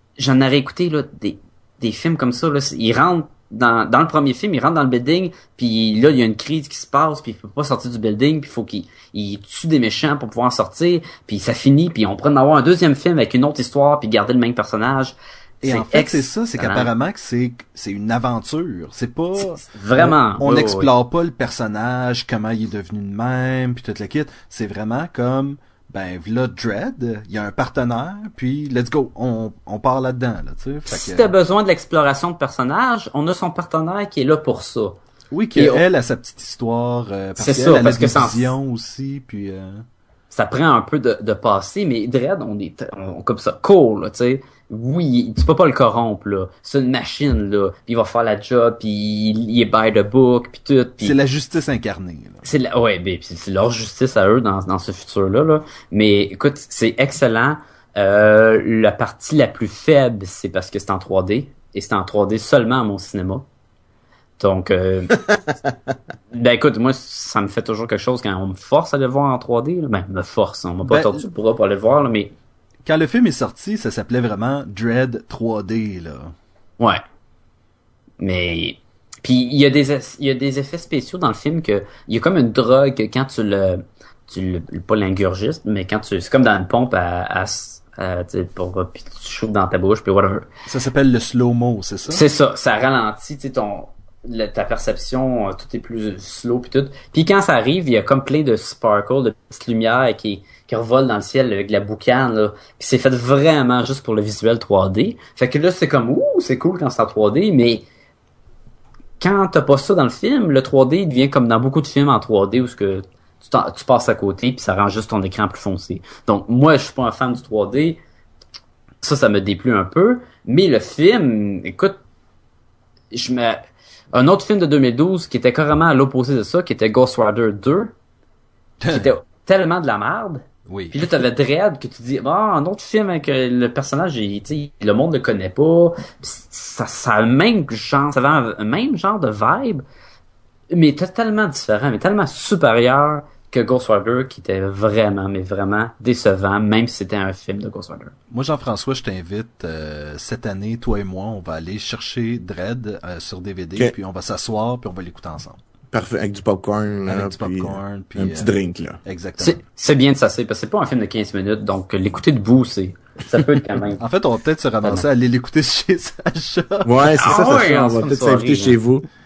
j'en aurais écouté là, des, des films comme ça. Là, il rentre dans, dans le premier film, il rentre dans le building, puis là, il y a une crise qui se passe, puis il peut pas sortir du building, puis il faut qu'il il tue des méchants pour pouvoir en sortir, puis ça finit, puis on pourrait en avoir un deuxième film avec une autre histoire, puis garder le même personnage. Et en fait, c'est ça, c'est qu'apparemment que c'est c'est une aventure. C'est pas vraiment. On n'explore pas le personnage, comment il est devenu de même, puis toute la kit. C'est vraiment comme ben v'là Dread, il y a un partenaire, puis let's go, on, on part là-dedans. Là, tu sais. Si t'as besoin de l'exploration de personnage, on a son partenaire qui est là pour ça. Oui, qui elle a sa petite histoire. Euh, c'est ça, elle a parce que vision aussi, puis. Euh... Ça prend un peu de, de passé, mais Dread, on est on, comme ça cool, tu sais oui, tu peux pas le corrompre là. C'est une machine là. il va faire la job, puis il, est by the book, puis tout. C'est la justice incarnée. C'est la, ouais, ben, c'est leur justice à eux dans, dans ce futur là. là. Mais écoute, c'est excellent. Euh, la partie la plus faible, c'est parce que c'est en 3D et c'est en 3D seulement à mon cinéma. Donc, euh, ben écoute, moi, ça me fait toujours quelque chose quand on me force à le voir en 3D. Là. Ben, me force, on m'a pas ben, tordu le bras pour aller le voir, là, mais quand le film est sorti, ça s'appelait vraiment Dread 3D, là. Ouais. Mais puis il y a des y a des effets spéciaux dans le film que il y a comme une drogue quand tu le tu le pas l'ingurgistes mais quand tu c'est comme dans une pompe à, à, à pour puis tu chauffes dans ta bouche puis whatever. Ça s'appelle le slow mo, c'est ça? C'est ça, ça ralentit ton ta perception, euh, tout est plus slow puis tout. Puis quand ça arrive, il y a comme plein de sparkle, de petites lumières qui qui revole dans le ciel avec la boucane là. Puis c'est fait vraiment juste pour le visuel 3D. Fait que là c'est comme ouh, c'est cool quand c'est en 3D, mais quand t'as pas ça dans le film, le 3D il devient comme dans beaucoup de films en 3D où ce que tu, tu passes à côté puis ça rend juste ton écran plus foncé. Donc moi je suis pas un fan du 3D. Ça ça me déplut un peu, mais le film, écoute, je me un autre film de 2012 qui était carrément à l'opposé de ça, qui était Ghost Rider 2, qui était tellement de la merde. Oui. Puis là, t'avais Dread que tu dis, ah, un autre film avec euh, le personnage, il, le monde le connaît pas. Ça, ça a même genre, ça avait un, même genre de vibe, mais totalement différent, mais tellement supérieur que Ghost Rider, qui était vraiment, mais vraiment décevant, même si c'était un film de Ghost Rider. Moi, Jean-François, je t'invite, euh, cette année, toi et moi, on va aller chercher Dread euh, sur DVD, puis on va s'asseoir, puis on va l'écouter ensemble. Parfait, avec du popcorn, là, Avec du puis popcorn, puis... un euh, petit drink, là. Exactement. C'est bien de s'asseoir, parce que c'est pas un film de 15 minutes, donc euh, l'écouter debout, c'est ça peut être quand même. En fait, on va peut-être se ramasser à aller l'écouter chez Sacha. Ouais, c'est Ah ça, ça ouais, fait, on va peut-être s'inviter chez vous.